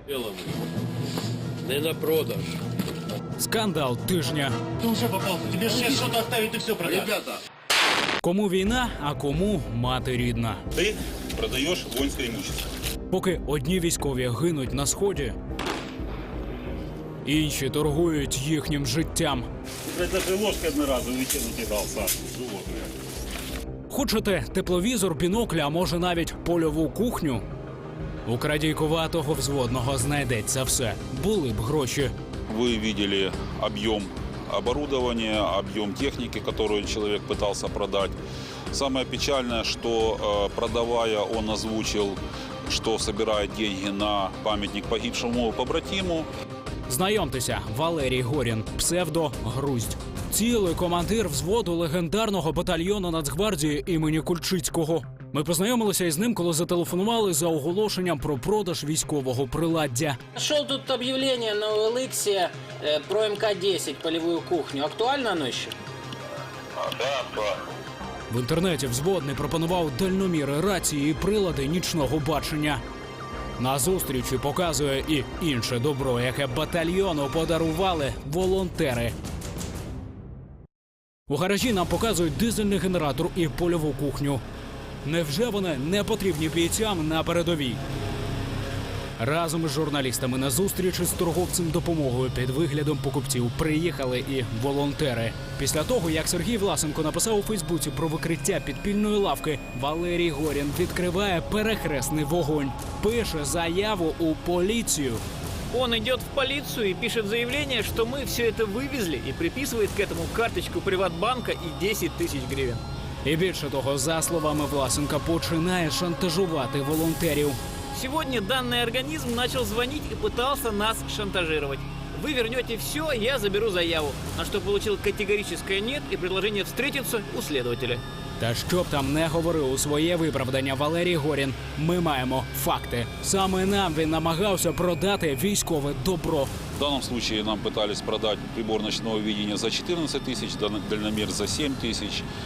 Не на продаж. Скандал тижня. Ты уже попал. Тебе сейчас что-то оставить и все продать. Ребята, Кому війна, а кому мати рідна. Ти продаєш воїнське імущество. Поки одні військові гинуть на сході, інші торгують їхнім життям. Це ложка одноразово відчинути галса животне. Хочете тепловізор, бінокль, а може навіть польову кухню? У крадійкуватого взводного знайдеться все. Були б гроші. Ви бачили об'єм оборудование, объем техники, которую человек пытался продать. Самое печальное, что э, продавая, он озвучил, что собирает деньги на памятник погибшему побратиму. Знайомтеся, Валерій Горін, псевдо Груздь. Цілий командир взводу легендарного батальйону Нацгвардії імені Кульчицького. Ми познайомилися із ним, коли зателефонували за оголошенням про продаж військового приладдя. Нашел тут объявление на OLX э, про МК-10, полевую кухню. Актуально оно еще? В інтернеті взводний пропонував дальноміри рації і прилади нічного бачення. На зустрічі показує і інше добро, яке батальйону подарували волонтери. У гаражі нам показують дизельний генератор і польову кухню. Невже вони не потрібні бійцям на передовій? Разом із журналістами на зустріч із торговцем допомогою під виглядом покупців приїхали і волонтери. Після того, як Сергій Власенко написав у Фейсбуці про викриття підпільної лавки, Валерій Горін відкриває перехресний вогонь, пише заяву у поліцію. Он идет в полицию и пишет заявление, что мы все это вывезли и приписывает к этому карточку Приватбанка и 10 тысяч гривен. И більше того, за словами Власенка, починає шантажувати волонтерів. Сегодня данный организм начал звонить и пытался нас шантажировать. Вы вернете все, я заберу заяву. На что получил категорическое нет и предложение встретиться у следователя. Та що б там не говорив у своє виправдання Валерій Горін, ми маємо факти. Саме нам він намагався продати військове добро. В данном случае нам пытались продать прибор ночного видения за 14 тысяч, дальномер за 7 тисяч.